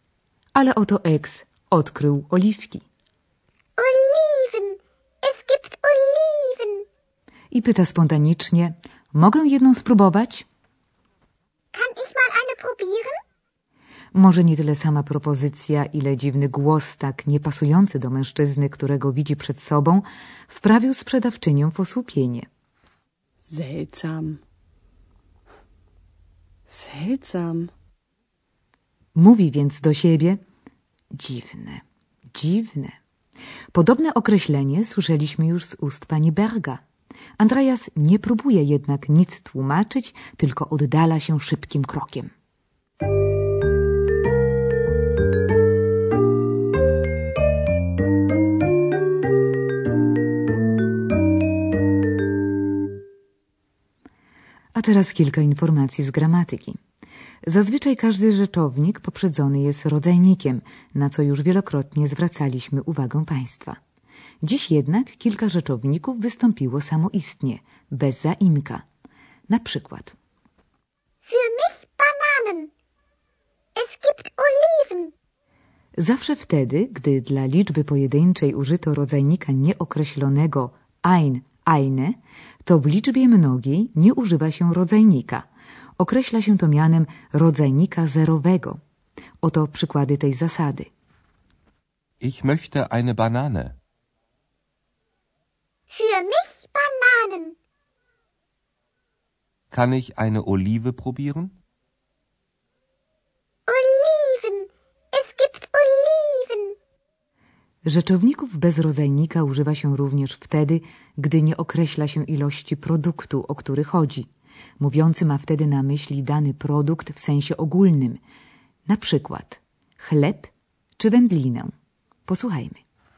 Ale oto Ex odkrył oliwki Oliven. Es gibt Oliven. i pyta spontanicznie: Mogę jedną spróbować? Kann ich mal eine probieren? Może nie tyle sama propozycja, ile dziwny głos, tak niepasujący do mężczyzny, którego widzi przed sobą, wprawił sprzedawczynią w osłupienie. Seltsam. Seltsam. Mówi więc do siebie: Dziwne, dziwne. Podobne określenie słyszeliśmy już z ust pani Berga. Andreas nie próbuje jednak nic tłumaczyć, tylko oddala się szybkim krokiem. Teraz kilka informacji z gramatyki. Zazwyczaj każdy rzeczownik poprzedzony jest rodzajnikiem, na co już wielokrotnie zwracaliśmy uwagę Państwa. Dziś jednak kilka rzeczowników wystąpiło samoistnie, bez zaimka. Na przykład Für mich Bananen. Es gibt Oliven. zawsze wtedy, gdy dla liczby pojedynczej użyto rodzajnika nieokreślonego ein, eine, to w liczbie mnogiej nie używa się rodzajnika. Określa się to mianem rodzajnika zerowego. Oto przykłady tej zasady. Ich möchte eine Banane. Für mich Bananen. Kann ich eine Olive probieren? Oliven. Es gibt Oliven. Rzeczowników bez rodzajnika używa się również wtedy, gdy nie określa się ilości produktu, o który chodzi. Mówiący ma wtedy na myśli dany produkt w sensie ogólnym, na przykład chleb czy wędlinę. Posłuchajmy.